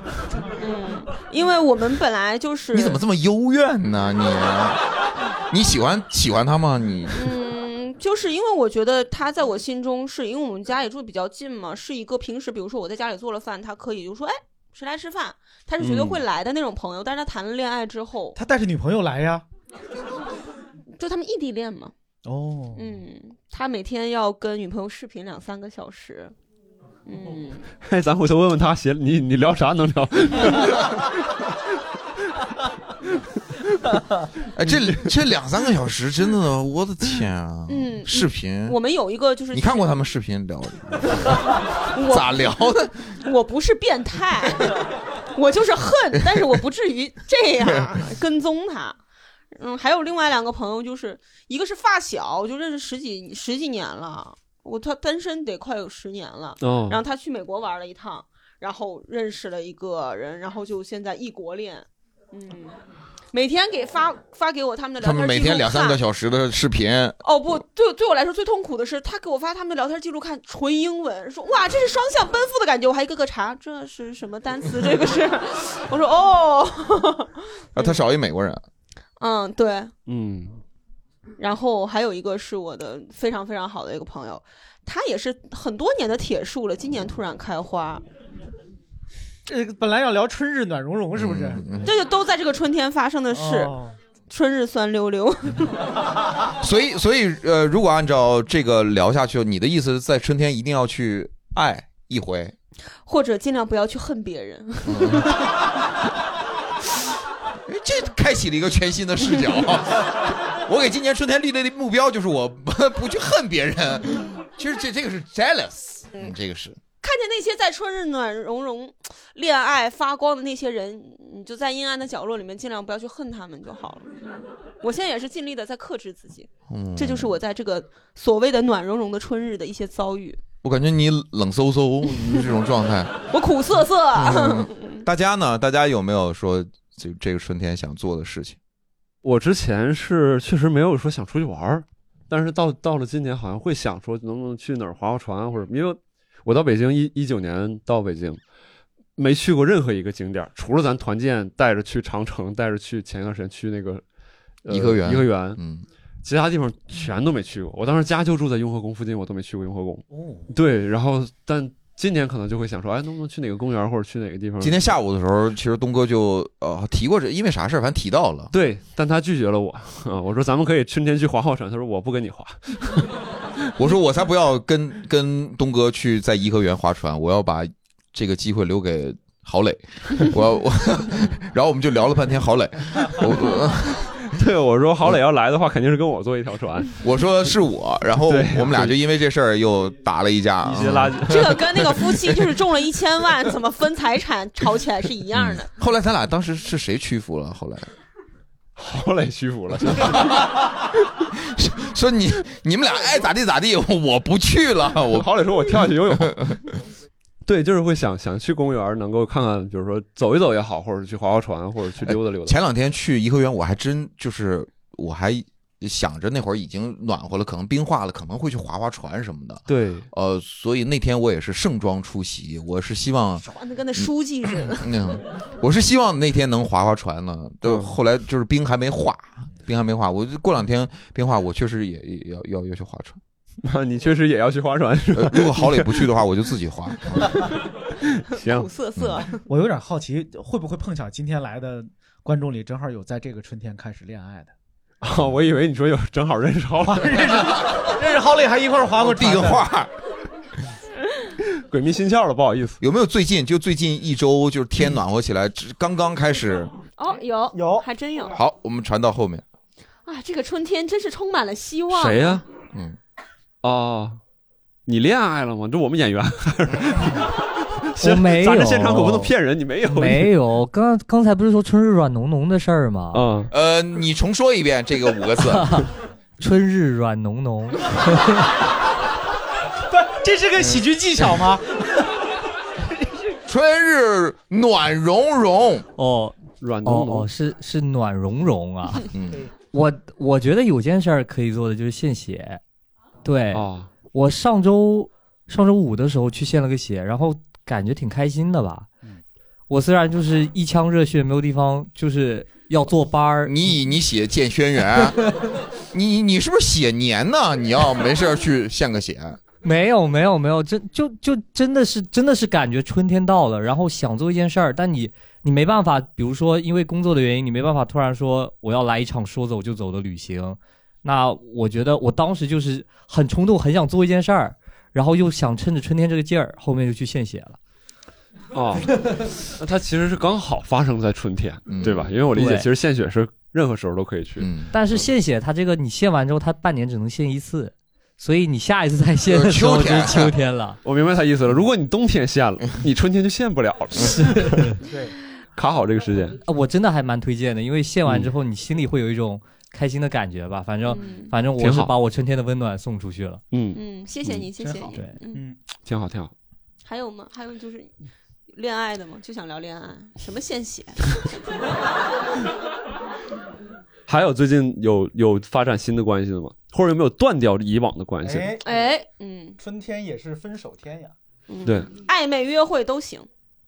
嗯，因为我们本来就是你怎么这么幽怨呢？你啊你喜欢喜欢他吗？ 你 嗯，就是因为我觉得他在我心中是因为我们家也住得比较近嘛，是一个平时比如说我在家里做了饭，他可以就说哎谁来吃饭，他是绝对会嗯来的那种朋友。但是他谈了恋爱之后，他带着女朋友来呀。就他们异地恋嘛，哦，嗯，他每天要跟女朋友视频两三个小时，嗯，哦哎，咱回头问问他闲，你你聊啥能聊？哎，这这两三个小时，真的，我的天啊！嗯视频，我们有一个就是嗯你看过他们视频聊我咋聊的？我不是变态，我就是恨，但是我不至于这样跟踪他。嗯，还有另外两个朋友，就是一个是发小，就认识十几十几年了，我他单身得快有十年了。哦然后他去美国玩了一趟，然后认识了一个人，然后就现在异国恋，嗯，每天给发发给我他们的聊他们天记录每天两三个看小时的视频，哦不，对对我来说最痛苦的是，他给我发他们的聊天记录看纯英文，说哇这是双向奔赴的感觉，我还一个个查这是什么单词，这个是，我说哦，啊，他少一美国人，嗯对，嗯，然后还有一个是我的非常非常好的一个朋友，他也是很多年的铁树了，今年突然开花，这个本来要聊春日暖融融，是不是？嗯这就都在这个春天发生的事，哦春日酸溜溜， 所以所以呃，如果按照这个聊下去，你的意思是在春天一定要去爱一回，或者尽量不要去恨别人，哎这开启了一个全新的视角。啊 我给今年春天立了的目标就是我不去恨别人，其实这这个是 jealous，嗯，这个是。看见那些在春日暖融融、恋爱发光的那些人，你就在阴暗的角落里面尽量不要去恨他们就好了。我现在也是尽力的在克制自己，嗯这就是我在这个所谓的暖融融的春日的一些遭遇。我感觉你冷飕飕这种状态。我苦啊涩涩，大家呢？大家有没有说就这个春天想做的事情？我之前是确实没有说想出去玩儿，但是到到了今年好像会想说能不能去哪儿划划船啊或者因为我到北京一一九年到北京。没去过任何一个景点儿，除了咱团建带着去长城，带着去前一段时间去那个、呃颐和园颐和园，嗯，其他地方全都没去过。我当时家就住在雍和宫附近，我都没去过雍和宫。哦，对，然后但今年可能就会想说，哎，能不能去哪个公园或者去哪个地方？今天下午的时候，其实东哥就呃提过这，因为啥事儿，反正提到了。对，但他拒绝了我。啊，我说咱们可以春天去划划船，他说我不跟你划。 我说我才不要跟跟东哥去在颐和园划船，我要把这个机会留给郝磊。 我要我，然后我们就聊了半天郝磊。我我 对，我说郝磊要来的话，肯定是跟我坐一条船，我说是我，然后对我们俩就因为这事儿又打了一架。啊一些垃圾。 这个跟那个夫妻就是中了一千万怎么分财产吵起来是一样的。嗯 后来咱俩当时是谁屈服了？ 后来郝磊屈服了， 说你你们俩爱咋地咋地， 我不去了，我 郝磊说我跳下去游泳。对，就是会想想去公园，能够看看，比如说走一走也好，或者去划划船，或者去哎溜达溜达。前两天去颐和园，我还真就是我还想着那会儿已经暖和了，可能冰化了，可能会去划划船什么的。对，呃，所以那天我也是盛装出席，我是希望，穿的跟那书记似的，那样我是希望那天能划划船呢。对，嗯后来就是冰还没化，冰还没化，我就过两天冰化，我确实也也也要要要去划船。那 你确实也要去划船是吧？呃如果郝磊不去的话，我就自己 划。行苦，啊涩涩。嗯我有点 好奇，会不会碰巧今天来的观众里正好有在这个春天开始恋爱的？啊， 我以为你说有正好认识好了，认识认识好磊还一块儿划过递个话。鬼迷心窍了，不好意思。有没有最近就最近一周，就是天暖和起来，只刚刚开 始？哦，有有，还真有。好，我们传到后面。啊，这个春天真是充满了希望。 啊谁呀、嗯，哦，你恋爱了吗？这我们演员， 我没有咱这现场可不能骗人，你没有，没有，刚刚才不是说春日软浓浓的事儿吗？嗯，呃，你重说一遍这个五个 字。春日软浓浓，不是，这是个喜剧技巧吗？春日暖融融，哦，软浓哦浓哦，是是暖融融啊。嗯，我我觉得有件事儿可以做的就是献血，对、哦啊，我上周上周五的时候去献了个血，然后感觉挺开心的吧。嗯我虽然就是一腔热血，没有地方就是要坐班儿，你以你血见轩辕， 你你是不是血年呢？你要没事儿去献个血， 没有没有没有，真就就真的是真的是感觉春天到了，然后想做一件事儿，但你你没办法，比如说因为工作的原因，你没办法突然说我要来一场说走就走的旅行。那我觉得我当时就是很冲动，很想做一件事儿，然后又想趁着春天这个劲儿，后面就去献血了。嗯哦，那它其实是刚好发生在春天，嗯对吧？因为我理解，对其实献血是任何时候都可以去。嗯，但是献血它这个你献完之后，它半年只能献一次，所以你下一次再献就的是时候就秋是天秋天了。我明白他意思了。如果你冬 天献了，你春天就献不了了。 对，卡好这个时间。啊我真的还蛮推荐的，因为献完之嗯后你心里会有一种开心的感觉吧，反正。嗯反正我挺是好把我春天的温暖送出去了。嗯，嗯，谢谢你，谢谢真好你对。嗯，挺好，挺好。还有吗？还有就是恋爱的吗？就想聊恋爱，什么 献血？还有最近有有发展新的关系的吗？或者有没有断掉以往的关系？哎，哎，嗯，春天也是分手天呀。嗯对，暧昧约会都行。